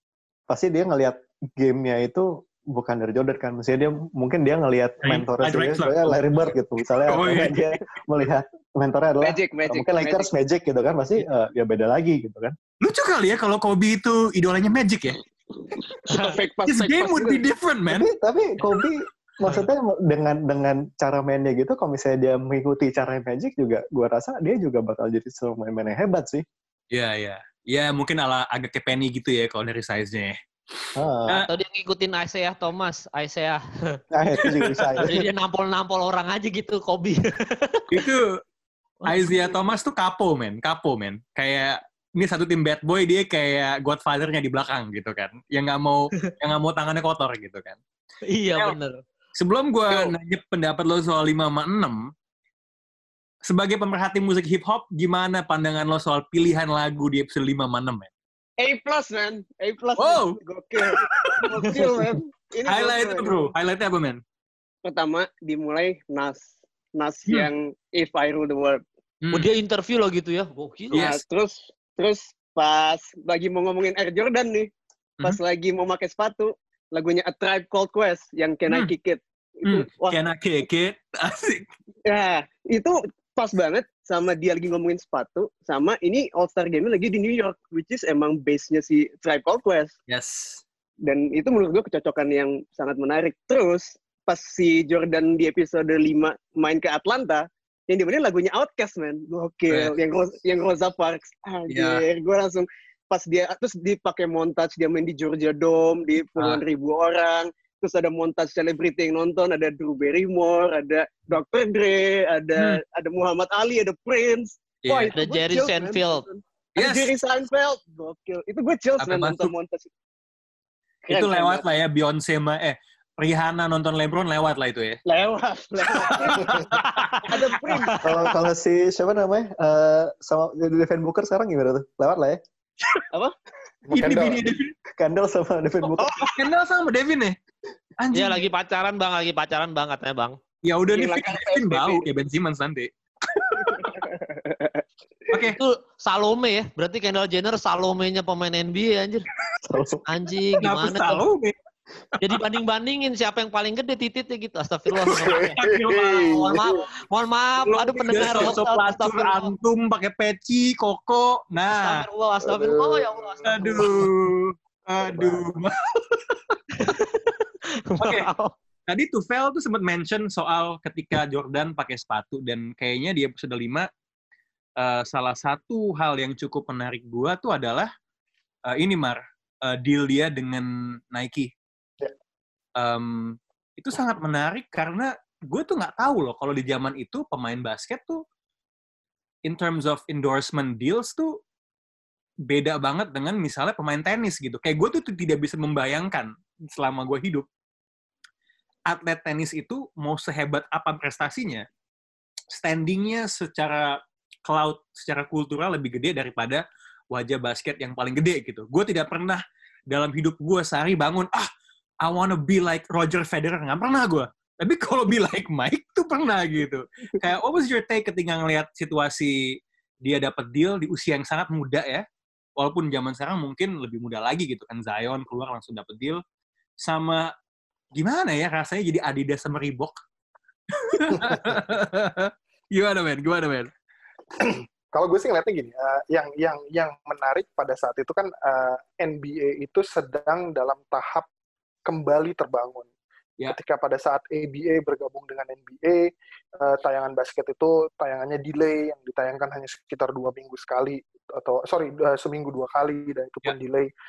pasti dia ngelihat gamenya itu bukan dari Jordan kan misalnya dia mungkin dia ngelihat mentornya sendiri misalnya Larry Bird gitu misalnya Oh, atau iya. dia melihat mentornya adalah Magic, Magic, mungkin Lakers Magic. gitu kan pasti eh, ya beda lagi gitu kan Lucu kali ya kalau Kobe itu idolanya Magic ya. Suka fake pass, His game would be different, man. tapi tapi Kobe maksudnya dengan dengan cara mainnya gitu kalau misalnya dia mengikuti cara Magic juga gua rasa dia juga bakal jadi seorang main-main yang hebat sih Iya, iya. Ya, mungkin ala agak kayak Penny gitu ya kalau dari size-nya. ya. ah, Atau dia ngikutin Isaiah Thomas, Isaiah. nah itu juga bisa Jadi dia nampol-nampol orang aja gitu Kobe. Itu Isaiah Thomas tuh kapo, men. Kapo, men. Kayak ini satu tim bad boy dia kayak godfather-nya di belakang gitu kan. Yang nggak mau yang nggak mau tangannya kotor gitu kan. iya Ya, bener. Sebelum gue nanya pendapat lo soal 5 sama 6, sebagai pemerhati musik hip hop, gimana pandangan lo soal pilihan lagu di episode 5 sama 6 ya? A plus man, A plus. Wow. man. Gokil, gokil man. Ini Highlight gokil, man. bro, highlightnya apa men? Pertama dimulai Nas. Nas Hmm. yang If I Rule the World. Hmm. Oh, dia interview loh gitu ya. Gokil. Nah, Yes. terus terus pas lagi mau ngomongin Air Jordan nih, pas Hmm. lagi mau pakai sepatu, lagunya A Tribe Called Quest yang Can I Hmm. Kick It. Itu Hmm. wah, Kena keke. Asik. ya, itu pas banget sama dia lagi ngomongin sepatu, sama ini All Star Game lagi di New York, which is emang base-nya si Tribe Called Quest. Yes. Dan itu menurut gue kecocokan yang sangat menarik. Terus, pas si Jordan di episode 5 main ke Atlanta, yang dimainin lagunya Outkast, man. Gokil. Yang, Ro- yang Rosa Parks. Iya. Anjir, gue langsung pas dia terus dipakai montage dia main di Georgia Dome di puluhan Ah. ribu orang terus ada montage selebriti yang nonton ada Drew Barrymore ada Dr. Dre ada ada Muhammad Ali ada Prince Iya. itu Ada Jerry chills, man. Seinfeld. ada Yes. Jerry Seinfeld gokil itu gue chills Sampai man nonton montage Keren, Itu lewat lah ya Beyonce ma eh Rihanna nonton LeBron lewat lah itu ya. lewat lewat ada Prince Kalau kalau si siapa namanya? Eh sama Devin Booker sekarang gimana tuh? Lewat lah ya. Apa? Ini bini Devin. Kendall sama Devin Booker. Oh, Kendall sama Devin ya? Anjing. Iya lagi pacaran bang, lagi pacaran bang katanya bang. Ya udah nih Hilangkan Devin bau kayak Ben Simmons nanti. Oke. Itu Salome ya, berarti Kendall Jenner Salome-nya pemain NBA anjir. Anjing Kenapa gimana? nih? Jadi banding-bandingin siapa yang paling gede titiknya gitu. Astagfirullah. Mohon maaf, mohon maaf. Aduh pendengar. sosok Astagfirullah. antum pakai peci, koko. Nah, Astagfirullah, astagfirullah. Oh ya Allah. aduh. Aduh. Oke. Tadi Tufel tuh sempat mention soal ketika Jordan pakai sepatu dan kayaknya di episode 5 eh, salah satu hal yang cukup menarik gua tuh adalah eh, ini Mar, eh, deal dia dengan Nike. Em, itu sangat menarik karena gue tuh nggak tahu loh kalau di zaman itu pemain basket tuh in terms of endorsement deals tuh beda banget dengan misalnya pemain tenis gitu. Kayak gue tuh tuh tidak bisa membayangkan selama gue hidup atlet tenis itu mau sehebat apa prestasinya, standingnya secara cloud, secara kultural lebih gede daripada wajah basket yang paling gede gitu. Gue tidak pernah dalam hidup gue sehari bangun, ah, I wanna be like Roger Federer. Nggak pernah gue. Tapi kalau be like Mike tuh pernah gitu. Kayak, what was your take ketika ngelihat situasi dia dapat deal di usia yang sangat muda ya? Walaupun zaman sekarang mungkin lebih muda lagi gitu kan. Zion keluar langsung dapat deal. Sama gimana ya rasanya jadi Adidas sama Reebok? gimana men? Gimana men? Kalau gue sih ngeliatnya gini, eh, yang yang yang menarik pada saat itu kan eh, NBA itu sedang dalam tahap kembali terbangun. Ya. Ketika pada saat ABA bergabung dengan NBA, eh, tayangan basket itu tayangannya delay, yang ditayangkan hanya sekitar dua minggu sekali atau sorry eh, seminggu dua kali dan itu pun delay